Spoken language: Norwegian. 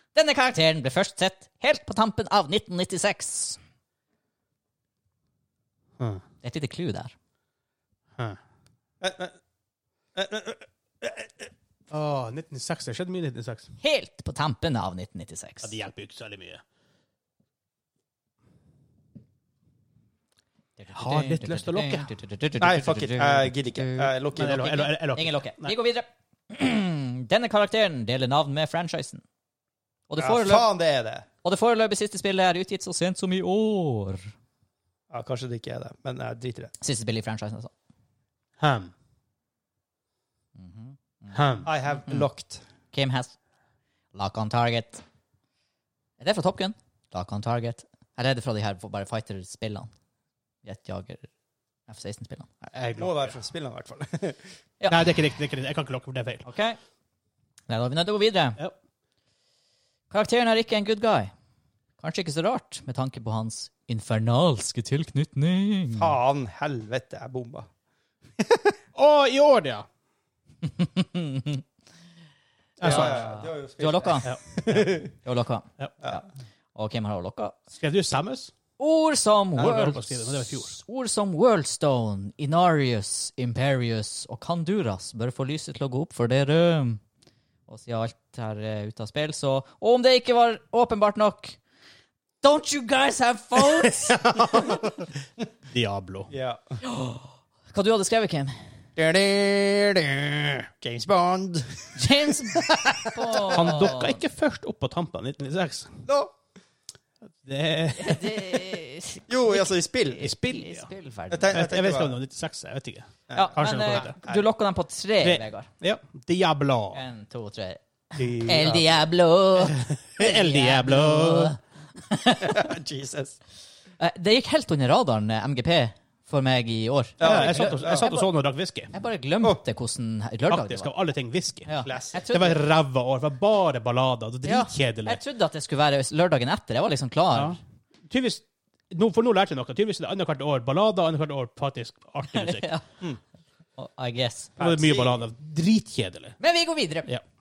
Denne karakteren ble først sett helt på tampen av 1996. Hmm. Det er et lite clue der. Åh, 1906. Ah, Det skjedde mye i 1906. Helt på tampen av Ja, 1996. det hjelper jo ikke så veldig mye. har litt lyst til å lokke. Nei, fuck it. Jeg gidder ikke. Jeg Men lukker. jeg, lo- jeg, lo- jeg, lo- Ingen lokke. Nei. Vi går videre. Denne karakteren deler navn med franchisen. Og det, Ja, foreløp, faen, det er det. og det foreløpig siste spillet er utgitt så sent som i år. Ja, kanskje det ikke er det, men jeg driter i det. Siste spillet i franchisen, altså. Ham. Mhm, Ham. I have locked. Kim has Lock on target. Er det fra Top Gun? Lock on target. Eller er det fra de her bare fighter-spillene? Jetjager F-16-spillene. Jeg Må lokker. være fra spillene, i hvert fall. Ja. Nei, det er ikke riktig. det er ikke riktig. Jeg kan ikke lokke, for det er feil. OK. Nei, da er vi nødt til å gå videre. Ja. Karakteren er ikke en good guy. Kanskje ikke så rart, med tanke på hans infernalske tilknytning. Faen helvete, jeg bomba. Å, i år, ja! Ja, Jeg sa ja, ja, det var jo Du har spilt. lokka? Ja. Du har lokka. Ja. Og Kim har også lokka. Skrev du Samus? Ord som, Nei, det var på å World, skrive, men det var i fjor. ord som Worldstone, Inarius, Imperius og Kanduras bør få lyset til å gå opp for dere. Og siden alt her er ute av spill, så Og om det ikke var åpenbart nok Don't you guys have phones? Diablo. Ja. Hva du hadde skrevet, Kim? James Bond. James Bond. Han dukka ikke først opp på tampen av 1996. No. Det er, Det- Jo, altså i spill. I spill, I ja. spillverden. Jeg, jeg, tenk, jeg, vet- jeg vet ikke tenker om bare- det var 96. Jeg vet ikke. Ja, Kanskje men noe eh, sånt. du lokka dem på tre, Tre. Vegard. Ja. Diablo. En, to, tre. El Diablo. Diablo. El Diablo. Jesus. Eh, Det gikk helt under radaren, eh, MGP, for meg i år. Ja, jeg satt og, jeg satt og så noe og drakk whisky. Jeg bare glemte hvordan lørdag det Faktisk, var. av alle ting, whisky. Ja. Classic. Jeg Det var trodde, et ræva år. Det var bare ballader. Det var Ja, dritkjedelig. jeg trodde at det skulle være lørdagen etter. Jeg var liksom klar. Ja. Tydeligvis nå, for nå lærte jeg noe. Tydeligvis er det annethvert år ballader, annethvert år faktisk artig musikk. ja. Oh, I guess. Nå er det mye ballader. Dritkjedelig. Men vi går videre. Ja.